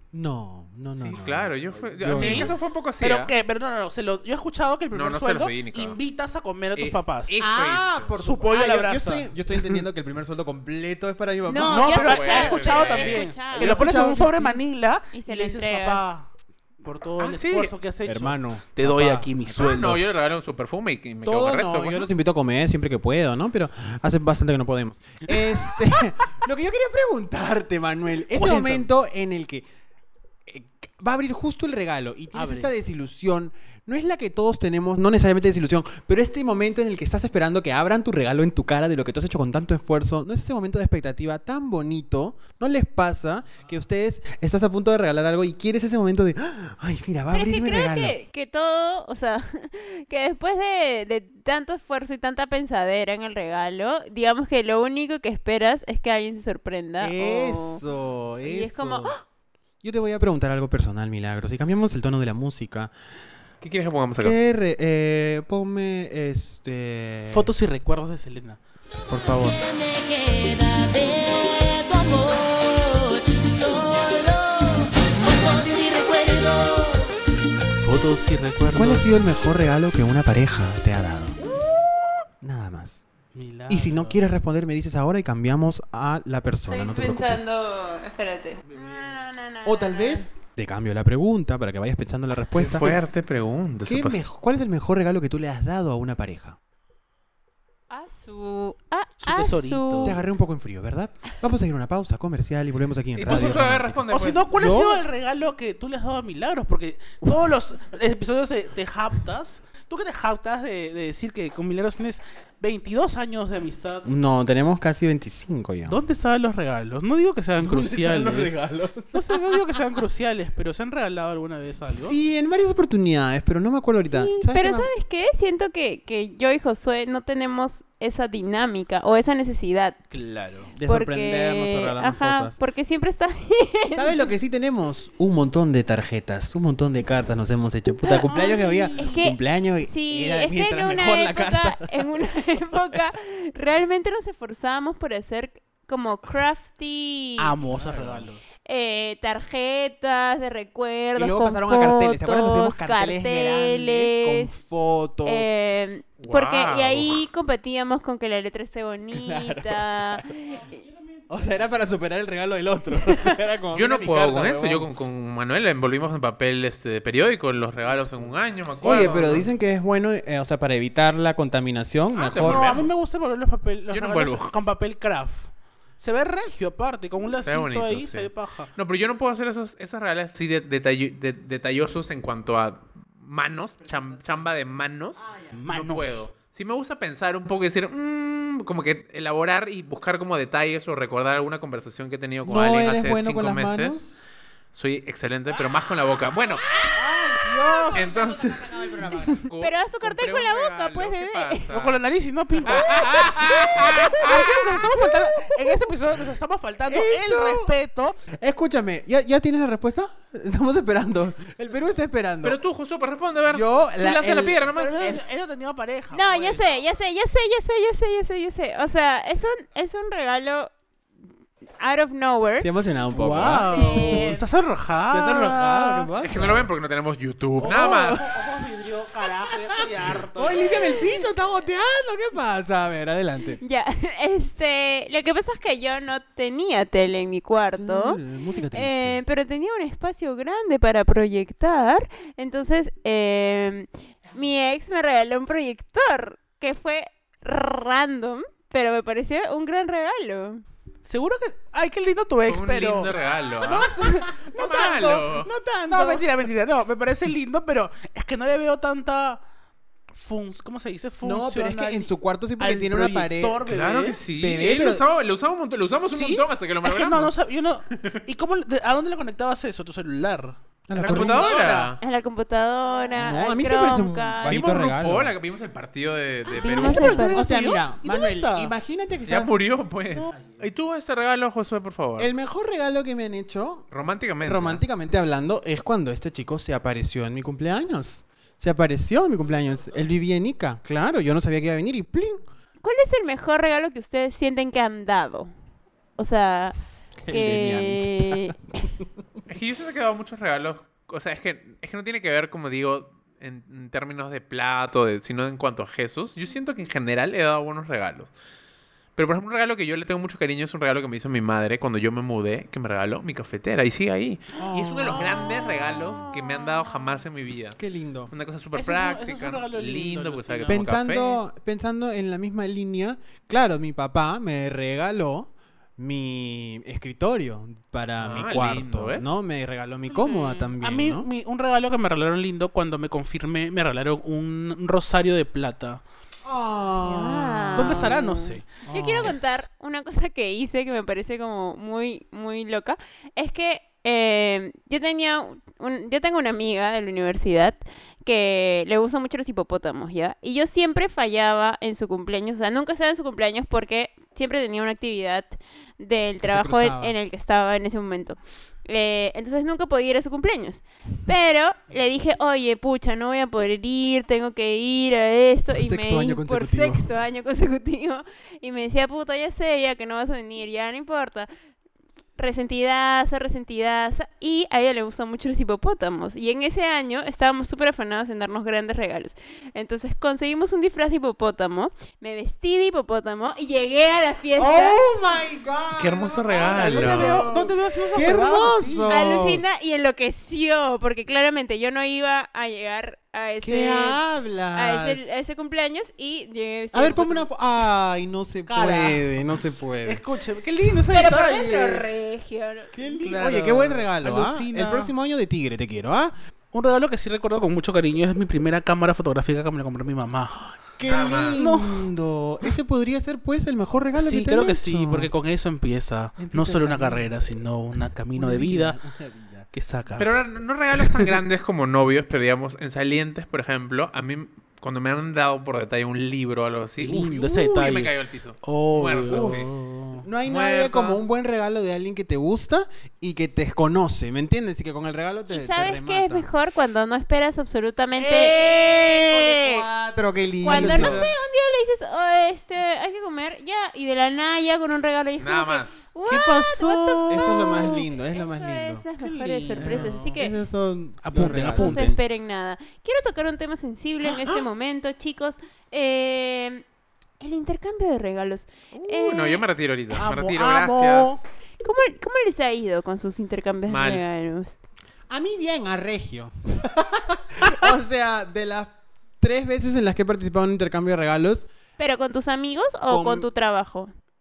No, no, no. Sí, no. claro, yo fue, Yo- en mi Sí. caso fue un poco así. ¿ah? Pero qué, pero no, no, no, se lo- yo he escuchado que el No, primer no se los sueldo di, Nico. invitas a comer a tus Es- papás. eso Ah, hice. por Su su pollo a la yo- yo, brasa. estoy, yo estoy entendiendo que el primer sueldo completo es para mi papá. Ah, No, No, yo pero he he escuchado, escuchado, he también. escuchado. Que lo pones en Escuchado un que sobre sí. manila Y y, se lo le dices, entregas. papá, por todo Ah, el sí. esfuerzo que has hecho, Hermano. te doy papá, aquí mi Ah, sueldo. no, yo le regalé un su perfume y que- y me quedo con Todo el resto. no, pues, yo ¿no? los invito a comer siempre que puedo, ¿no? Pero hace bastante que no podemos. Este, lo que yo quería preguntarte, Manuel, ese Cuéntame. momento en el que eh, va a abrir justo el regalo y tienes Abre. esta desilusión, no es la que todos tenemos, no necesariamente desilusión, pero este momento en el que estás esperando que abran tu regalo en tu cara de lo que tú has hecho con tanto esfuerzo, no es ese momento de expectativa tan bonito, no les pasa que ustedes estás a punto de regalar algo y quieres ese momento de, "Ah, ay, mira, va a Pero es abrir que mi creo regalo. que, que todo, o sea, que después de, de tanto esfuerzo y tanta pensadera en el regalo, digamos que lo único que esperas es que alguien se sorprenda. o- Eso, eso. Ah, Y es como, ¡Ah! Yo te voy a preguntar algo personal, Milagros. Si cambiamos el tono de la música, ¿Qué quieres que pongamos acá? ¿qué re- eh, ponme este. Fotos y recuerdos de Selena. Por favor. Me queda de tu amor, solo fotos y recuerdos. Fotos y recuerdos. ¿Cuál ha sido el mejor regalo que una pareja te ha dado? Nada más. Milagro. Y si no quieres responder, me dices ahora y cambiamos a la persona. Ah. estoy No te preocupes. pensando, espérate. No, no, no, no, O tal no, vez te cambio la pregunta para que vayas pensando en la respuesta. Fuerte pregunta. ¿Qué eso pasó. mej- ¿Cuál es el mejor regalo que tú le has dado a una pareja? no. A su, a, Su a tesorito. su- Te agarré un poco en frío, ¿verdad? Vamos a ir a una pausa comercial y volvemos aquí en Y tú Radio. solo a ver, Romántica. responde. O si pues. no, ¿cuál ha No. sido el regalo que tú le has dado a Milagros? Porque todos los episodios de- te jactas. ¿Tú que te jactas de, de decir que con Milagros tienes 22 años de amistad? No, tenemos casi 25 ya. ¿Dónde estaban los regalos? No digo que sean cruciales. No sé, no digo que sean cruciales, pero ¿se han regalado alguna vez algo? Sí, en varias oportunidades, pero no me acuerdo ahorita. ¿Sabes qué Pero me- ¿sabes qué? Siento que, que yo y Josué no tenemos esa dinámica o esa necesidad. Claro. De sorprendernos o Porque, regalarnos ajá, cosas. porque siempre está ¿Sabes lo que sí tenemos? Un montón de tarjetas, un montón de cartas nos hemos hecho. Puta, cumpleaños que había. Ah, Es que- cumpleaños y Sí, era es que mientras en mejor una, la época, carta. en una época realmente nos esforzábamos por hacer como crafty Ah. Amo esos regalos. eh, tarjetas de recuerdos. Y luego con pasaron a carteles. ¿Te acuerdas? Nos hacíamos fotos, carteles, grandes carteles, con fotos. eh, Porque y Guau. ahí competíamos con que la letra esté bonita. O sea, era para superar el regalo del otro. O sea, era como, Yo mira no mi puedo carta, con eso. huevón. Yo con, con Manuel envolvimos en papel este, de periódico los regalos en un año, me acuerdo. Oye, pero ¿no? dicen que es bueno, eh, o sea, para evitar la contaminación, Ah, te mejor. No, a volvemos. mí me gusta volver los papeles. Yo no vuelvo. Con papel craft. Se ve regio aparte, con un Se ve lacito bonito, ahí, sí. se ve paja. No, pero yo no puedo hacer esos, esos regalos así de, detallo- de- detallosos en cuanto a manos, cham- chamba de manos. Manos. No puedo. Sí me gusta pensar un poco y decir, "Mm", como que elaborar y buscar como detalles o recordar alguna conversación que he tenido con ¿No alguien eres hace bueno cinco con las meses. manos? Soy excelente, pero más con la boca. Bueno, Dios. entonces... Pero haz tu cartel compré con un la boca, regalo, pues, ¿qué bebé. pasa? Ah, No con la nariz y no pinta. Ay, creo que nos estamos faltando- en este episodio nos estamos faltando Eso. el respeto. Escúchame, ¿ya, ¿ya tienes la respuesta? Estamos esperando. El Perú está esperando. Pero tú, Josué, pues responde, a ver. Yo, Tú lanza la el- piedra nomás. Pero no, él no tenía pareja. No, pues. ya sé, ya sé, ya sé, ya sé, ya sé, ya sé, ya sé. O sea, es un, es un regalo out of nowhere. Se ha emocionado un poco. ¿eh? ¿ah? Wow. Sí. Estás arrojada. Se ha enojado, ¿qué pasa? Es que no lo ven porque no tenemos YouTube, Oh, nada más. ¡Oye, límpiame el piso! ¡Está goteando! ¿Qué pasa? A ver, adelante. Ya, este, lo que pasa es que yo no tenía tele en mi cuarto. Claro, Música Ah, triste. eh, pero tenía un espacio grande para proyectar. Entonces, eh, mi ex me regaló un proyector que fue random, pero me pareció un gran regalo. Seguro que. Ay, qué lindo tu ex, Fue un pero. lindo regalo. ¿ah? No, malo. no tanto, no tanto. no, mentira, mentira. No, me parece lindo, pero es que no le veo tanta. Funs, ¿Cómo se dice? No, pero es que en su cuarto sí porque al tiene una pared. proyector, bebé. Claro que sí. Bebé, Él pero- lo, usaba, lo usaba un montón, lo usamos un ¿Sí? montón hasta que lo Es que no, no malogramos. sab- yo no. ¿Y cómo, le- de- a dónde le conectabas eso? ¿Tu celular? A la la corriente. computadora. A la computadora, No, a al mí se me parece un Chromecast. Bonito Vimos regalo. RuPaul, acá vimos el partido de, Ah, de Perú. no sé. proyector era O sea, tuyo? mira, ¿Y dónde Manuel, está? imagínate que Ya estás... murió, pues. ¿Y tú este regalo, Josué, por favor? El mejor regalo que me han hecho, Románticamente. románticamente hablando, es cuando este chico se apareció en mi cumpleaños. Se apareció en mi cumpleaños. Él vivía en Ica. Claro, yo no sabía que iba a venir y ¡plin! ¿Cuál es el mejor regalo que ustedes sienten que han dado? O sea, eh, El de mi que... Es que yo se he quedado muchos regalos. O sea, es que, es que no tiene que ver, como digo, en, en términos de plato, de- sino en cuanto a Jesús. Yo siento que en general he dado buenos regalos. Pero, por ejemplo, un regalo que yo le tengo mucho cariño es un regalo que me hizo mi madre cuando yo me mudé, que me regaló mi cafetera y sigue ahí. Y es uno de los grandes regalos que me han dado jamás en mi vida. Qué lindo. Una cosa súper Ese Ah. es un- ese es un práctica, regalo lindo, lindo, pues sabe que tomo Pensando, pensando en la misma línea, claro, mi papá me regaló mi escritorio para Ah, mi lindo, cuarto, ¿ves? ¿no? Me regaló mi cómoda Mm, también, A mí, ¿no? mi- un regalo que me regalaron lindo cuando me confirmé, me regalaron un, un rosario de plata. Ah. ¿Dónde estará? No sé. Oh. Yo quiero contar una cosa que hice que me parece como muy, muy loca. Es que eh, yo tenía, un- yo tengo una amiga de la universidad que le gustan mucho los hipopótamos, ¿ya? Y yo siempre fallaba en su cumpleaños, o sea, nunca estaba en su cumpleaños porque siempre tenía una actividad del trabajo en, cruzaba. en el que estaba en ese momento. Eh, entonces nunca podía ir a su cumpleaños. Pero le dije, oye, pucha, no voy a poder ir, tengo que ir a esto. Por y me sexto año in- por consecutivo. sexto año consecutivo. Y me decía, puta, ya sé, ya que no vas a venir, ya no importa. Resentidaza, resentidaza. Y a ella le gustan mucho los hipopótamos. Y en ese año estábamos súper afanados en darnos grandes regalos. Entonces conseguimos un disfraz de hipopótamo. Me vestí de hipopótamo y llegué a la fiesta. ¡Oh, my God! Qué hermoso ¿Dónde regalo. veo- dónde veo- ¡Qué hermoso! Alucina y enloqueció. Porque claramente yo no iba a llegar a ese, ¿Qué hablas? a ese, a ese cumpleaños. Y llegué vestida A de ver, como hipopótamo. una... fo- Ay, no se Cara. puede, no se puede. Escúcheme, qué lindo ese Pero por detalle. dentro, regio. ¿no? Qué lindo. Claro. Oye, qué buen regalo, ¿ah? Alucina. El próximo año de Tigre te quiero, ¿ah? Un regalo que sí recuerdo con mucho cariño es mi primera cámara fotográfica que me la compró mi mamá. ¡Qué lindo! Ese podría ser, pues, el mejor regalo Sí, que te creo han que hecho. sí, porque con eso empieza, no Empieza solo el una camino. carrera, sino un camino Una de vida, una vida. que saca. Pero ahora, no regalos tan grandes como novios, pero digamos, en salientes, por ejemplo, a mí cuando me han dado por detalle un libro o algo así, Qué uy, lindo ese uy, detalle. me cayó al piso. Oh, Muerto, uf. sí. No hay nadie Muerta. como un buen regalo de alguien que te gusta y que te conoce, ¿me entiendes? Y que con el regalo te, ¿Y te sabes qué es remata. mejor cuando no esperas absolutamente... ¡Eh! Oye, Cuatro, qué lindo. Cuando no sé, un día le dices, "Oh, este, hay que comer, ya, y de la nada ya con un regalo y es Nada como que, más. "What? ¿Qué pasó? Eso es lo más lindo, es lo más Eso es lindo. las mejores lindo. sorpresas, así que Esos son los Apunten, regalos. no apunten. se esperen nada. Quiero tocar un tema sensible en este momento, chicos. Eh, el intercambio de regalos. Eh, Uy, Uh, no, yo me retiro ahorita. me Amo, retiro, amo. gracias. ¿cómo, cómo les ha ido con sus intercambios Mal. de regalos? A mí bien, a Regio. o sea, de las tres veces en las que he participado en un intercambio de regalos, ¿Pero con tus amigos o Con- con, tu trabajo?